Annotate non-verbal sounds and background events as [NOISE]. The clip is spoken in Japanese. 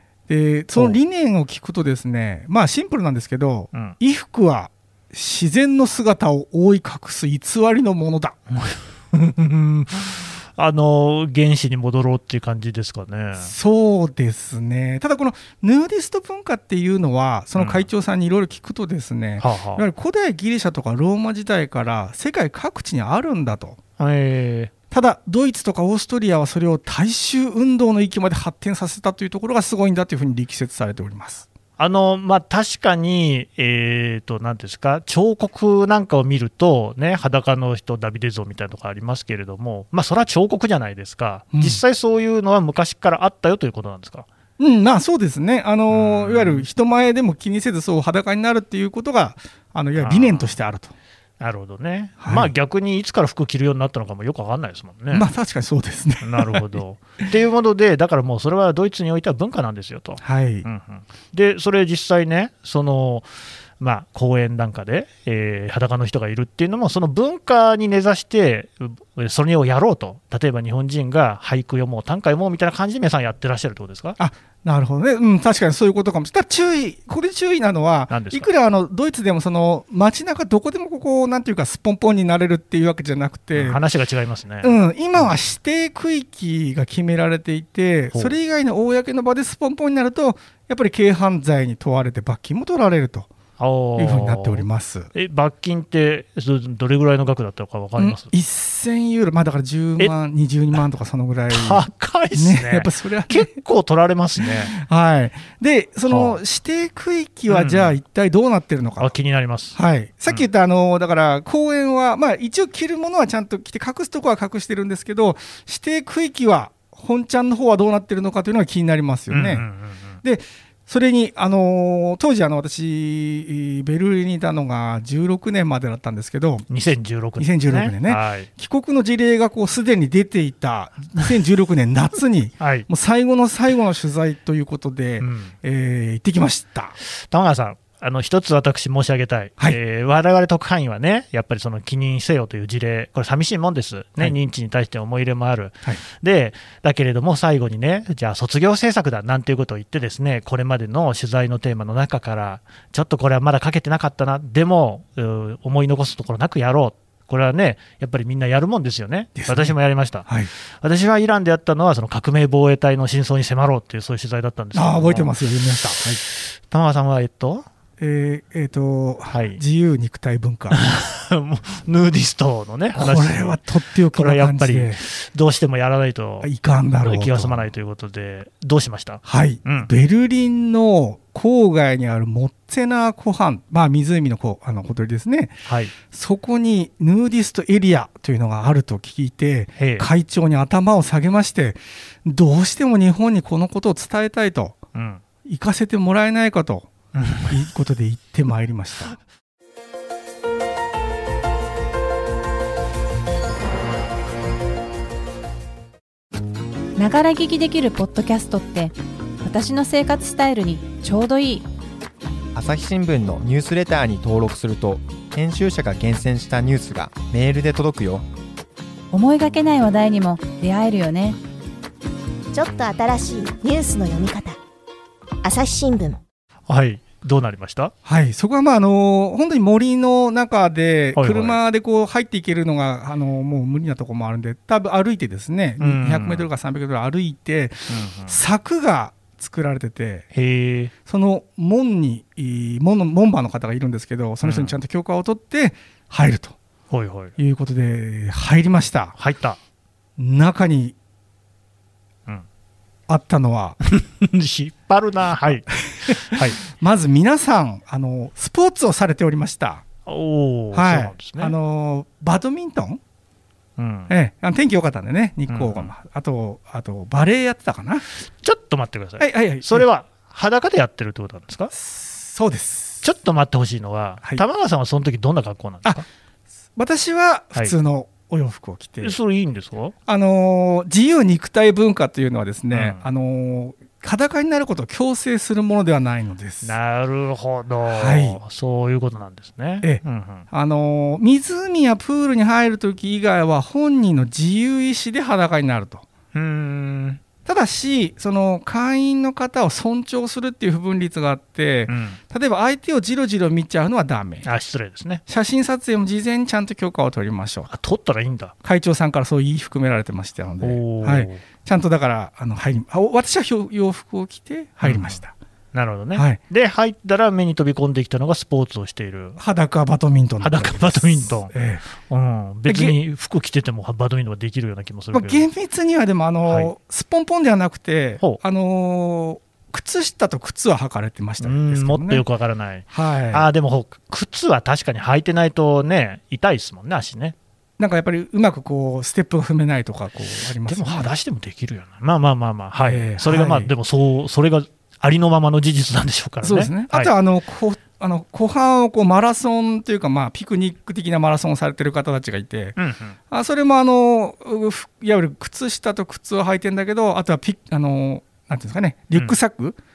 で、その理念を聞くとですね、まあシンプルなんですけど、ー。うん。衣服は自然の姿を覆い隠す偽りのものだ。あの、原始に戻ろうっていう感じですかね。そうですね。ただこのヌーディスト文化っていうのは、その会長さんにいろいろ聞くとですね、はあいわはゆる古代ギリシャとかローマ時代から世界各地にあるんだと。あ。えただドイツとかオーストリアはそれを大衆運動の域まで発展させたというところがすごいんだというふうに力説されております。あの、まあ、確かに、えっ、と、なんですか、彫刻なんかを見ると、ね、裸の人、ダビデ像みたいなとこありますけれども、まあ、それは彫刻じゃないですか。うん実際そういうのは昔からあったよということなんですか。うん、まあそうですね。あのうんいわゆる人前でも気にせずそう裸になるっていうことがあのいわゆる理念としてあると。なるほどね、はいまあ逆にいつから服着るようになったのかもよくわかんないですもんね。まあ確かにそうですね。なるほど。っていうもので、だからもうそれはドイツにおいては文化なんですよと。はい。うんうんで、それ実際ね、そのまあ、公園なんかで、えー裸の人がいるっていうのも、その文化に根ざして、うそれをやろうと、例えば日本人が俳句読もう、短歌読もうみたいな感じで皆さんやってらっしゃるってことですかなるほどね。うん、確かにそういうことかもしれない。ただ注意、ここで注意なのは何で、すかいくらあのドイツでもその街中どこでもここ、なんていうかスポンポンになれるっていうわけじゃなくて、話が違いますね。うん、今は指定区域が決められていて、ほうそれ以外の公の場でスポンポンになると、やっぱり軽犯罪に問われて罰金も取られるとおーいうふうになっております。え罰金ってどどれぐらいの額だったのか分かります、うん1000ユーロ、まあ、だから10万、22万とかそのぐらい。高いですねね、やっぱそれは、結構取られますね。はい。で、そはあの指定区域はじゃうあん一体どうなってるのか。あ気になります。はい、さっき言った、あのだから公園は、まあ、一応着るものはちゃんと着て隠すとこは隠してるんですけど指定区域は本ちゃんの方はどうなってるのかというのが気になりますよね。うんうんうんうんそれに、あのー当時あの私ベルリンにいたのが16年までだったんですけど2016年、 2016年ねはい。帰国の事例がこうすでに出ていた2016年夏に [LAUGHS] はい。もう最後の最後の取材ということで、うんえー行ってきました。玉川さん、あの一つ私申し上げたい、はいえー我々特派員はね、やっぱりその記任せよという事例、これ、寂しいもんです、ねはい認知に対して思い入れもある、はいで、だけれども最後にね、じゃあ卒業政策だなんていうことを言って、ですねこれまでの取材のテーマの中から、ちょっとこれはまだ書けてなかったな、でも、うー思い残すところなくやろう。これはね、やっぱりみんなやるもんですよね。ですね私もやりました。はい、私はイランでやったのは、その革命防衛隊の真相に迫ろうっていう、そういう取材だったんですけどあもー覚えてますよ、読みました。はい玉川さんは、えっと、ええーえーとはい自由肉体文化 [LAUGHS] [LAUGHS] こもうヌーディストのね、話れはとっておきこれはなやっ感ぱじりでどうしてもやらないといかんだろうと気が済まないということで、どうしましたはい、うんベルリンの郊外にあるモッツェナー湖畔、まあ、湖のこうあのほとりですねはい。そこにヌーディストエリアというのがあると聞いてへえ会長に頭を下げましてどうしても日本にこのことを伝えたいとうん。行かせてもらえないかとうんいうことで行ってまいりましたながら聞きできるポッドキャストって私の生活スタイルにちょうどいい朝日新聞のニュースレターに登録すると編集者が厳選したニュースがメールで届くよ思いがけない話題にも出会えるよねちょっと新しいニュースの読み方朝日新聞はい。どうなりましたはいそこはまああの本当に森の中ではいはい車でこう入っていけるのがあのもう無理なところもあるんで多分歩いてですねうん 200m か 300m 歩いて柵が作られててへえ。その門にえー門の門番の方がいるんですけどその人にちゃんと許可を取って入るとはいはい。いうことで入りました入った。中にうん [LAUGHS] あったのは、引っ張るな。 [LAUGHS] はい。はい。まず皆さんあのスポーツをされておりました、おお、はそういなんですね。あのバドミントン、うん、ええ、あの天気良かったんでね日光が、うんあとあとバレエやってたかな、ちょっと待ってください。はいはいはいそれは裸でやってるってことなんですかそうですちょっと待ってほしいのは、はい玉川さんはその時どんな格好なんですか私は普通のお洋服を着て、えそれいいんですかあのー自由肉体文化というのはですね、うんあのー裸になることを強制するものではないのですなるほど、はいそういうことなんですね。ええうんうんあのー湖やプールに入るとき以外は本人の自由意志で裸になるとうーんただしその会員の方を尊重するっていう不分率があってうん例えば相手をじろじろ見ちゃうのはダメあ失礼ですね。写真撮影も事前にちゃんと許可を取りましょうあ取ったらいいんだ。会長さんからそう言い含められてましたので、おーはい、ちゃんとだからあの入りあお私はひょ洋服を着て入りました、なるほどね、はいで、入ったら目に飛び込んできたのがスポーツをしている。裸バドミントンだったわけ裸バドミントンですええうん、別に服着ててもバドミントンができるような気もすまるあ、けど。厳密にはでもあの、はいスポンポンではなくてほう、あのー靴下と靴は履かれてましたうんですけもど、ね、っとよくわからない。あはあでもほう靴は確かに履いてないとね痛いですもんね足ねい、なんかやっぱりうまくこうステップが踏めないとかこうありますでよもね裸足でもできるよなまあまあまあまあはい、ええそれがまあ、はいでもそうそれがありのままの事実なんでしょうからねそうですね、はいあとはあのこあの湖畔をこうマラソンというか、まあ、ピクニック的なマラソンをされてる方たちがいて、うんうんあそれもあのうふいわゆる靴下と靴を履いてんだけどあとはピあのなんていうんですかねリュックサック